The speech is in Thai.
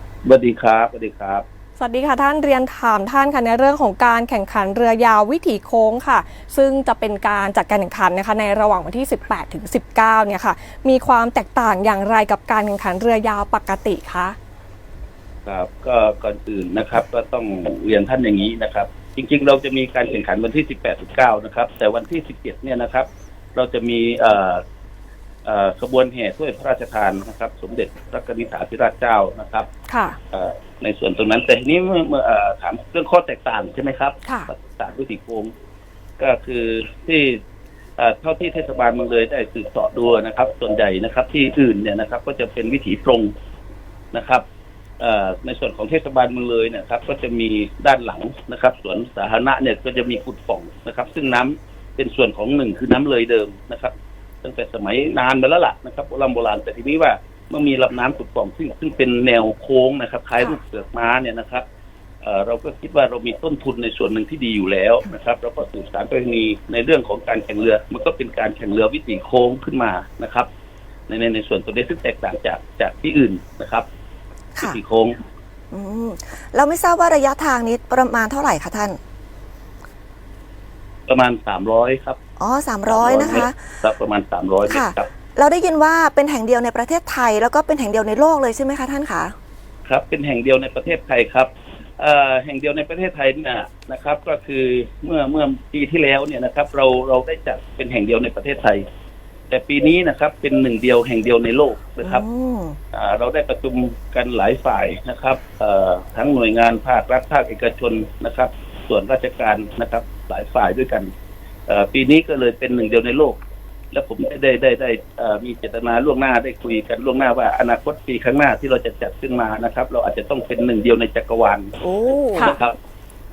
สวัสดีครับสวัสดีครับ สวัสดีค่ะท่านเรียนถามท่านค่ะในเรื่องของการแข่งขันเรือยาววิถีโค้งค่ะ ซึ่งจะเป็นการจัดการแข่งขันนะคะในระหว่างวันที่ 18ถึง19 เนี่ยค่ะ มีความแตกต่างอย่างไรกับการแข่งขันเรือยาวปกติคะ ครับก็ก่อนอื่นนะครับ ก็ต้องเรียนท่านอย่างนี้นะครับ จริง ๆ เราจะมีการแข่งขันวันที่ 18 19นะครับ แต่วันที่ 17 เนี่ยนะครับ เราจะมีเอ่อเอ่อขบวนแห่ถ้วยพระราชทานนะครับ สมเด็จพระกนิษฐาธิราชเจ้านะครับค่ะ เอ่อในส่วนตรงนั้นแต่ทีนี้เมื่อเมื่อเอ่อถามเรื่องข้อแตกต่างใช่ไหมครับค่ะ ข้อแตกต่างวิถีโค้งก็คือที่เอ่อเท่าที่เทศบาลเมืองเลยได้สืบเสอบดูนะครับ ส่วนใหญ่นะครับ ที่อื่นเนี่ยนะครับ ก็จะเป็นวิถีตรงนะครับเอ่อ ในส่วนของเทศบาลเมืองเลยเนะครับก็จะมีด้านหลังนะครับสวนสาธารณะเนี่ยก็จะมีขุดป่องนะครับ ซึ่งน้ำเป็นส่วนของหนึ่งคือน้ำเลยเดิมนะครับตั้งแต่สมัยนานมาแล้วล่ะนะครับโบราณโบราณแต่ทีนี้ว่าเมื่อมีลำน้ำขุดป่องซึ่งซึ่งเป็นแนวโค้งนะครับคล้ายรูปเสือกม้าเนี่ยนะครับเราก็คิดว่าเรามีต้นทุนในส่วนหนึ่งที่ดีอยู่แล้วนะครับเราก็สืบสานประเพณีในเรื่องของการแข่งเรือ มันก็เป็นการแข่งเรือวิถีโค้งขึ้นมานะครับ ในในในส่วนตัวนี้ซึ่งแตกต่างจากจากที่อื่นนะครับ ค่ะถีโค้งอืมเราไม่ทราบว่าระยะทางนี้ประมาณเท่าไหร่คะท่าน ประมาณสามร้อยครับอ๋อสามร้อยนะคะ ครับประมาณสามร้อยค่ะ ครับ เราได้ยินว่าเป็นแห่งเดียวในประเทศไทย แล้วก็เป็นแห่งเดียวในโลกเลยใช่ไหมคะท่านคะ ครับ เป็นแห่งเดียวในประเทศไทยครับเอ่อแห่งเดียวในประเทศไทยเนี่ยนะครับ ก็คือเมื่อเมื่อปีที่แล้วเนี่ยนะครับ เราเราได้จัดเป็นแห่งเดียวในประเทศไทย แต่ปีนี้นะครับเป็นหนึ่งเดียวแห่งเดียวในโลกนะครับอืมอ่าเราได้ประชุมกันหลายฝ่ายนะครับเอ่อทั้งหน่วยงานภาครัฐภาคเอกชนนะครับ ส่วนราชการนะครับหลายฝ่ายด้วยกันเอ่อปีนี้ก็เลยเป็นหนึ่งเดียวในโลก และผมได้ได้ได้ได้เอ่อมีเจตนาล่วงหน้าได้คุยกันล่วงหน้าว่าอนาคตปีข้างหน้าที่เราจะจัดขึ้นมานะครับ เราอาจจะต้องเป็นหนึ่งเดียวในจักรวาลโอ้ค่ะนะครับ